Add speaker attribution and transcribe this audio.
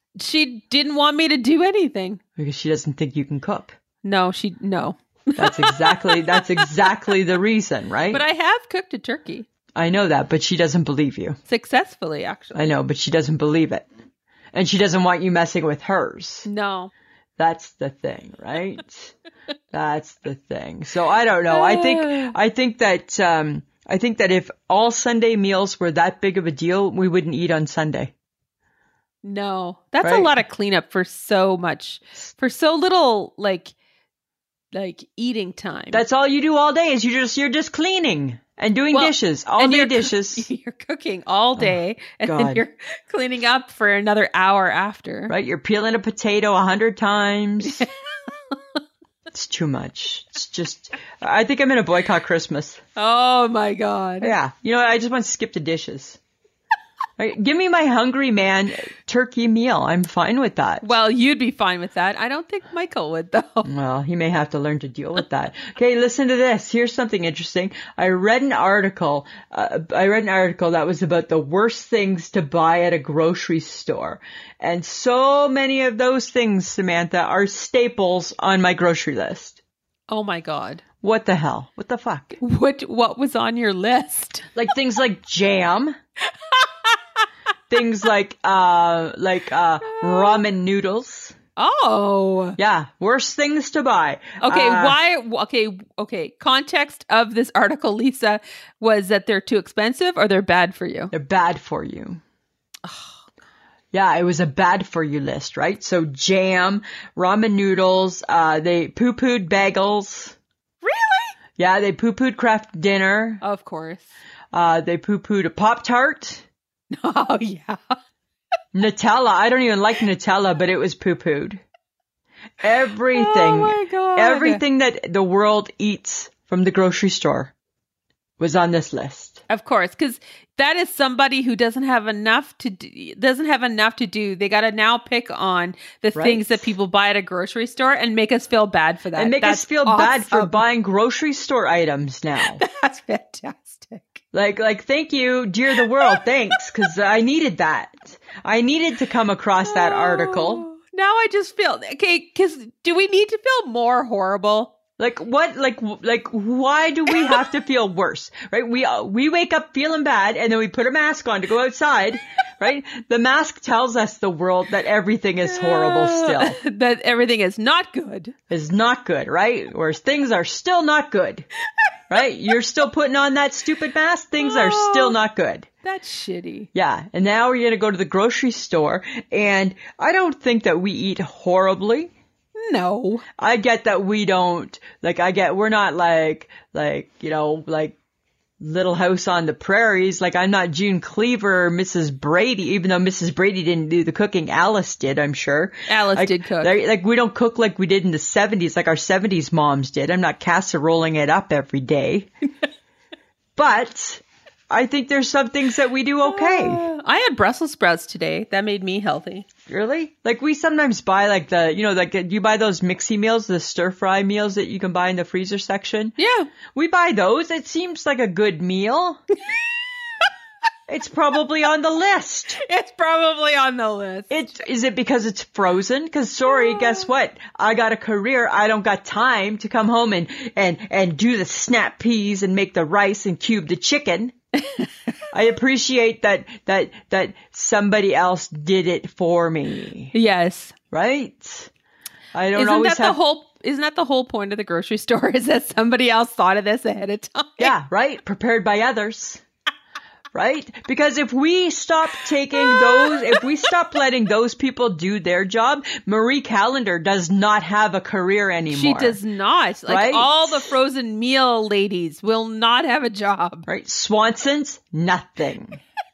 Speaker 1: she didn't want me to do anything.
Speaker 2: because she doesn't think you can cook.
Speaker 1: No, she no.
Speaker 2: That's exactly, that's exactly the reason, right?
Speaker 1: But I have cooked a turkey
Speaker 2: I know that, but she doesn't believe you.
Speaker 1: successfully, actually.
Speaker 2: I know, but she doesn't believe it. And she doesn't want you messing with hers.
Speaker 1: No,
Speaker 2: That's the thing, right? That's the thing. So I don't know. I think I think that um I think that if all Sunday meals were that big of a deal, we wouldn't eat on Sunday.
Speaker 1: no, that's a
Speaker 2: Right.
Speaker 1: lot of cleanup for so much, for so little, like, like eating time.
Speaker 2: That's all you do all day is you just you're just cleaning and doing
Speaker 1: Well,
Speaker 2: dishes. All
Speaker 1: and
Speaker 2: day
Speaker 1: you're-
Speaker 2: dishes. Oh,
Speaker 1: you're cooking all day, and then
Speaker 2: God.
Speaker 1: you're cleaning up for another hour after.
Speaker 2: Right? You're peeling a potato a hundred times. it's too much. It's just I think I'm gonna boycott Christmas.
Speaker 1: Oh my god.
Speaker 2: Yeah. You know, what? I just want to skip the dishes. Right, Give me my hungry man turkey meal. I'm fine with that.
Speaker 1: Well, you'd be fine with that. I don't think Michael would though.
Speaker 2: Well, he may have to learn to deal with that. Okay, listen to this. Here's something interesting. I read an article. Uh, I read an article that was about the worst things to buy at a grocery store. And so many of those things, Samantha, are staples on my grocery list.
Speaker 1: Oh my god.
Speaker 2: What the hell? What the fuck?
Speaker 1: What what was on your list?
Speaker 2: like things like jam things like uh like uh ramen noodles
Speaker 1: Oh.
Speaker 2: yeah worst things to buy
Speaker 1: Okay,
Speaker 2: Uh,
Speaker 1: why okay, okay. Context of this article, Lisa, was that they're too expensive or they're bad for you.
Speaker 2: they're bad for you yeah it was a bad for you list right so jam ramen noodles uh they poo-pooed bagels
Speaker 1: Really?
Speaker 2: yeah they poo-pooed craft dinner
Speaker 1: Of course.
Speaker 2: uh they poo-pooed a pop tart
Speaker 1: Oh yeah.
Speaker 2: nutella i don't even like nutella but it was poo-pooed everything
Speaker 1: Oh my god.
Speaker 2: everything that the world eats from the grocery store was on this list.
Speaker 1: Of course, because that is somebody who doesn't have enough to do, doesn't have enough to do. They got to now pick on the
Speaker 2: Right.
Speaker 1: things that people buy at a grocery store and make us feel bad for that.
Speaker 2: And make
Speaker 1: That's
Speaker 2: us feel bad for
Speaker 1: awesome.
Speaker 2: buying grocery store items now.
Speaker 1: That's fantastic.
Speaker 2: like like thank you, dear the world, thanks cuz I needed that. I needed to come across that article.
Speaker 1: Oh, Now I just feel okay. Because do we need to feel more horrible?
Speaker 2: Like what like w- like why do we have to feel worse? Right? We uh, we wake up feeling bad and then we put a mask on to go outside, right? The mask tells us the world that everything is horrible still.
Speaker 1: that everything is not good.
Speaker 2: is not good, right? Or things are still not good, right? You're still putting on that stupid mask. Things are still not good.
Speaker 1: That's shitty.
Speaker 2: Yeah. And now we're going to go to the grocery store. And I don't think that we eat horribly.
Speaker 1: No.
Speaker 2: I get that we don't, like, I get, we're not like, like, you know, like, Little House on the Prairies. Like, I'm not June Cleaver or Mrs. Brady, even though Mrs. Brady didn't do the cooking. Alice did, I'm sure.
Speaker 1: Alice
Speaker 2: Like,
Speaker 1: did cook.
Speaker 2: they- like we don't cook like we did in the seventies, like our seventies moms did. I'm not casseroling it up every day. but I think there's some things that we do okay.
Speaker 1: Uh, I had Brussels sprouts today. That made me healthy.
Speaker 2: Really? Like we sometimes buy like the you know, like uh, you buy those mixy meals, the stir fry meals that you can buy in the freezer section.
Speaker 1: Yeah.
Speaker 2: We buy those. It seems like a good meal. it's probably on the list.
Speaker 1: It's probably on the list.
Speaker 2: It is it because it's frozen? Because sorry, guess what? I got a career. I don't got time to come home and and and do the snap peas and make the rice and cube the chicken. I appreciate that that that somebody else did it for me,
Speaker 1: yes.
Speaker 2: right? I don't
Speaker 1: Isn't
Speaker 2: always
Speaker 1: that the
Speaker 2: have.
Speaker 1: whole isn't that the whole point of the grocery store is that somebody else thought of this ahead of time?
Speaker 2: yeah, right. Prepared by others. Right? Because if we stop taking those, if we stop letting those people do their job, Marie Callender does not have a career anymore.
Speaker 1: She does not. Like
Speaker 2: Right?
Speaker 1: all the frozen meal ladies will not have a job.
Speaker 2: Right? Swanson's nothing.